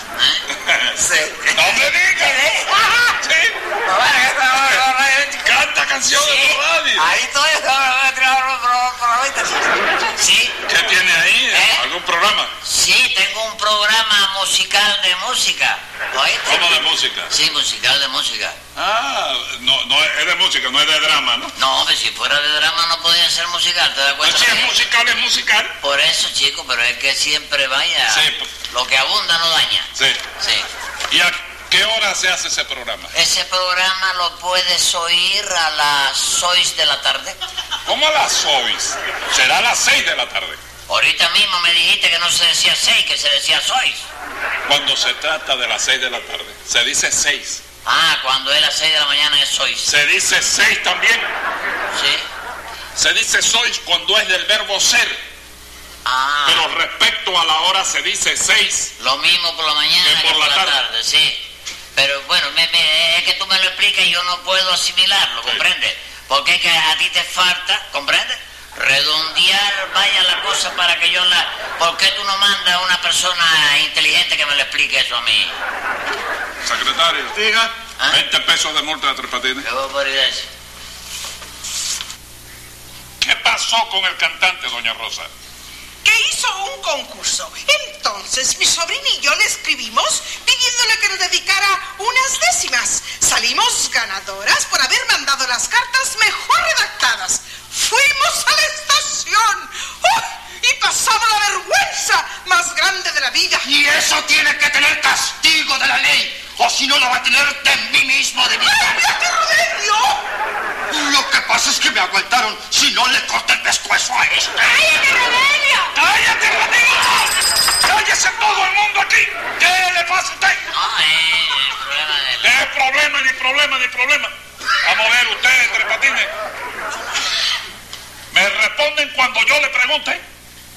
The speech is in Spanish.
Sí. ¡No me digas! Sí, ¡Canta canciones de radio! Ahí estoy, Sí, ¿Qué tiene ahí? ¿Eh? ¿Algún programa? sí, tengo un programa musical de música. ¿Oíste? ¿Cómo de música? Sí, musical de música. Ah, no, no, es de música, no es de drama, ¿no? No, hombre, si fuera de drama no podía ser musical, ¿te das cuenta? Si Pues es musical, es musical. Por eso, chico, pero es que siempre vaya. Sí. Lo que abunda no daña. Sí. Sí. ¿Y a qué hora se hace ese programa? Ese programa lo puedes oír a las 6 de la tarde. ¿Cómo a las sois? Será a las seis de la tarde. Ahorita mismo me dijiste que no se decía 6, que se decía 6. Cuando se trata de las seis de la tarde, se dice seis. Ah, cuando es las 6 de la mañana es 6. Se dice seis también. ¿Sí? Se dice sois cuando es del verbo ser. Ah, Pero respecto a la hora se dice seis. lo mismo por la mañana que que por la tarde. sí. Pero bueno, me- me- es que tú me lo explicas y yo no puedo asimilarlo, Sí. ¿comprendes? Porque es que a ti te falta, ¿comprendes? Redondear, vaya la cosa para que yo la... ¿Por qué tú no mandas a una persona inteligente que me lo explique eso a mí? Secretario, Diga, ¿Ah? 20 pesos de multa de tres patines. Qué barbaridad. ¿Qué pasó con el cantante, doña Rosa? que hizo un concurso. Entonces mi sobrino y yo le escribimos pidiéndole que nos dedicara unas décimas. Salimos ganadoras por haber mandado las cartas mejor redactadas. Fuimos a la estación ¡Uy! y pasamos la vergüenza más grande de la vida. Y eso tiene que tener castigo de la ley, o si no lo va a tener de mí mismo, de mi ¡Cámbiate, Rodelio! Lo que pasa es que me aguantaron, si no le corté el pescuezo a este. ¡Cállate, Rodrigo! ¡Cállese todo el mundo aquí! ¿Qué le pasa a usted? No, es el problema de él. ¿Qué Eh, problema, ni problema, ni problema? Vamos a ver ustedes, tres patines. Me responden cuando yo le pregunte.